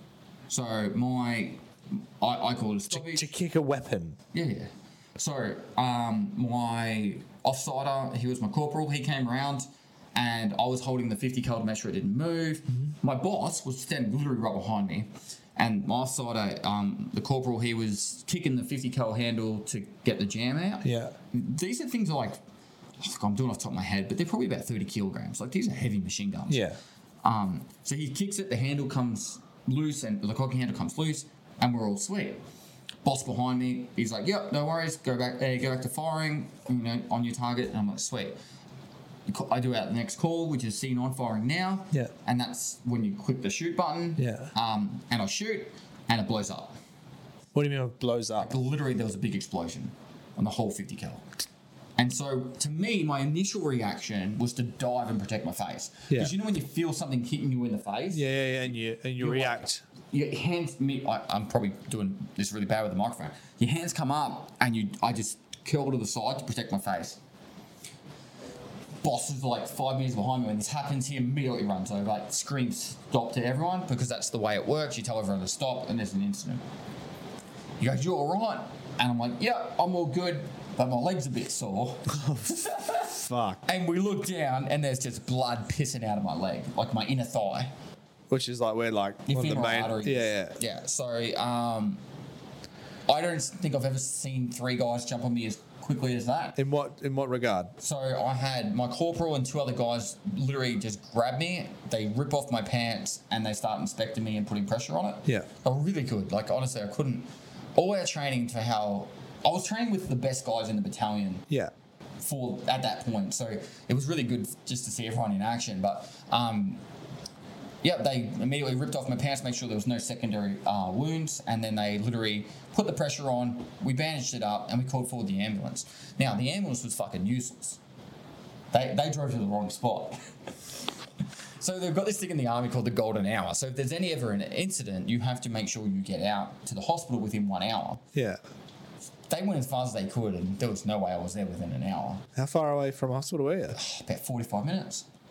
So my I, I call it a to, stoppage. to kick a weapon. Yeah, yeah. So, um, my offsider, he was my corporal, he came around and I was holding the 50 cal to make sure it didn't move. My boss was standing literally right behind me. And my offsider, um, the corporal, he was kicking the 50 cal handle to get the jam out. Yeah. These are things that are like, fuck, I'm doing off the top of my head, but they're probably about 30 kilograms. Like, these are heavy machine guns. Yeah, Um, so he kicks it, the handle comes loose, and the cocking handle comes loose, and we're all sweet. Boss behind me, he's like, "Yep, no worries. Go back, uh, go back to firing. You know, on your target." And I'm like, "Sweet." The co- I do out the next call, which is seen on firing now. Yeah. And that's when you click the shoot button. Yeah. Um, and I shoot, and it blows up. What do you mean it blows up? Literally, there was a big explosion on the whole 50 cal, And so, to me, my initial reaction was to dive and protect my face. Because Yeah. you know when you feel something hitting you in the face? Yeah, yeah, yeah, and you and you react. Your hands, me, I, I'm probably doing this really bad with the microphone. Your hands come up and you, I just curl to the side to protect my face. Boss is like five minutes behind me when this happens. He immediately runs over, screams stop to everyone because that's the way it works. You tell everyone to stop and there's an incident. He goes, You're all right. And I'm like, Yeah, I'm all good, but my leg's a bit sore. Fuck. And we look down, and there's just blood pissing out of my leg, like my inner thigh. Which is like we're like Your one of the femoral main. arteries. Yeah, yeah. Yeah, so um, I don't think I've ever seen three guys jump on me as quickly as that. In what in what regard? So I had my corporal and two other guys literally just grab me. They rip off my pants and they start inspecting me and putting pressure on it. Yeah. I really could. Like honestly, I couldn't. All our training for how I was training with the best guys in the battalion Yeah. for at that point. So it was really good just to see everyone in action. But um, yeah, they immediately ripped off my pants, make sure there was no secondary uh, wounds, and then they literally put the pressure on. We bandaged it up, and we called forward the ambulance. Now the ambulance was fucking useless. They they drove to the wrong spot. So they've got this thing in the army called the golden hour. So if there's any ever an incident, you have to make sure you get out to the hospital within one hour. Yeah. They went as fast as they could, and there was no way I was there within an hour. How far away from hospital were you? about 45 minutes.